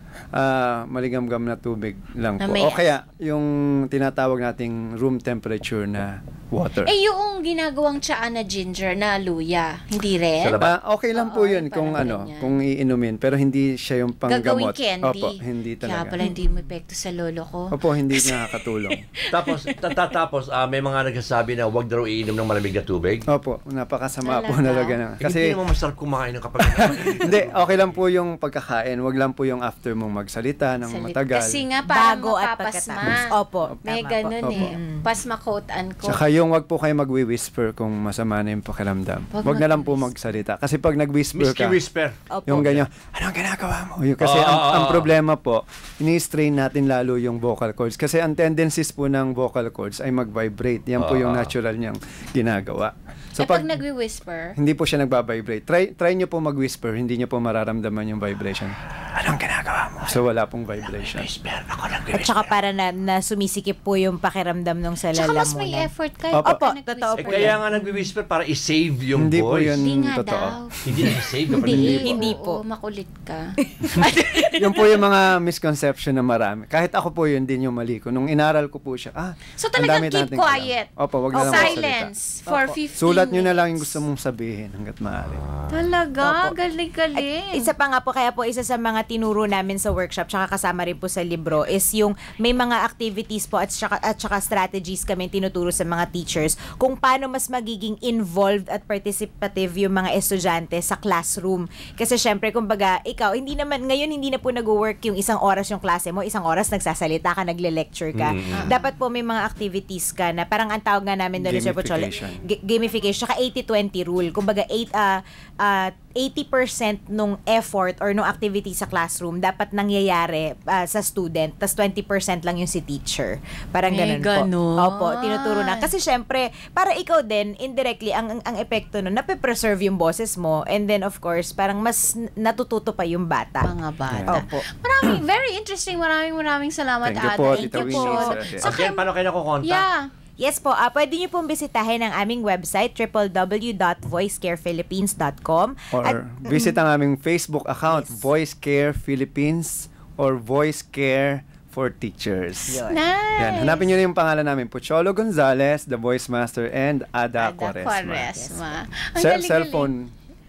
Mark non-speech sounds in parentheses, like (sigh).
ah, maligamgam na tubig lang Na po. may O kaya yung tinatawag nating room temperature na water. Eh, yung ginagawang tsaa na ginger na luya, hindi rin? Sa labas. Ah, okay lang po Oo, 'yun kung parang ano, ganyan. kung iinumin pero hindi siya yung Gagawing panggamot. candy? Opo, hindi Kaya talaga. pala hindi mo epekto sa lolo ko. Opo, hindi nakakatulong. (laughs) tapos ta- ta- tapos ah, may mga nagsasabi na huwag daw iinom ng malamig na tubig. Opo, napakasama po Talaga? talaga na. Kasi Kasi hindi naman masarap kumain ng kapag (laughs) hindi, okay lang po yung pagkakain. Wag lang po yung after mong magsalita ng Salit- matagal. Kasi nga parang Bago at mapapasma. pagkatapos. Opo. May tama po. ganun Opo. eh. Pasma quote unquote. Tsaka yung wag po kayo mag-whisper kung masama na yung pakiramdam. Wag Wag, na lang po magsalita. Kasi pag nag-whisper ka, whisper. Yung ganyan, anong ginagawa mo? Yung, kasi Oo, ang, oo, ang oo. problema po, ini-strain natin lalo yung vocal cords. Kasi ang tendencies po ng vocal cords ay mag-vibrate. Yan po yung natural niyang ginagawa. eh, pag, nagwi-whisper, hindi po siya nagba-vibrate. Try, try nyo po mag-whisper, hindi nyo po mararamdaman yung vibration. Anong ginagawa mo? So wala pong vibration. Whisper. Ako lang At saka para na, na sumisikip po yung pakiramdam nung sa tsaka lalamunan. mas may effort kayo. Opo. Opo, nag-whisper. totoo Eh, po kaya yan. nga nagwi-whisper para i-save yung Hindi po voice. yun Hindi nga totoo. daw. Hindi na-save kapag Hindi, hindi. Hindi oo, po. makulit ka. (laughs) yun po yung mga misconception na marami. Kahit ako po yun din yung mali ko. Nung inaral ko po siya, ah, So, ang talagang keep nating quiet. alam. Opo, wag na lang silence magsalita. for Opo. 15 Sulat nyo na lang yung gusto mong sabihin hanggat maaari. Talaga? Galing-galing. Isa pa nga po, kaya po isa sa mga tinuro namin sa workshop, tsaka kasama rin po sa libro, is yung may mga activities po at tsaka, at tsaka strategies kami tinuturo sa mga teachers kung paano mas magiging involved at participative yung mga estudyante sa classroom. Kasi syempre, kumbaga, ikaw, hindi naman, ngayon hindi na po nag-work yung isang oras yung klase mo, isang oras nagsasalita ka, nagle-lecture ka. Dapat po may mga activities ka na parang ang tawag nga namin doon Sir Pocholo, Gamification. Tsaka 80-20 rule. Kumbaga, 8, ah ah, 80% nung effort or nung activity sa classroom dapat nangyayari ah, sa student, tas 20% lang yung si teacher. Parang May ganun, ganon. po. Opo, tinuturo na. Kasi syempre, para ikaw din, indirectly, ang, ang, ang epekto nun, nape-preserve yung boses mo, and then of course, parang mas natututo pa yung bata. mga bata. Opo. Maraming, very interesting. Maraming maraming salamat, Thank you Ada. po, Thank you po. Sir Ate. Sa Again, paano kayo nakukontak? Yeah. Yes po, ah pwede niyo pong bisitahin ang aming website www.voicecarephilippines.com Or At, visit ang aming Facebook account, Voice Care Philippines or Voice Care for Teachers. Yun. Nice. Yan, hanapin niyo na yung pangalan namin, Pucholo Gonzalez, the Voice Master, and Ada, Ada Quaresma. Quaresma. Ang Cell- cellphone,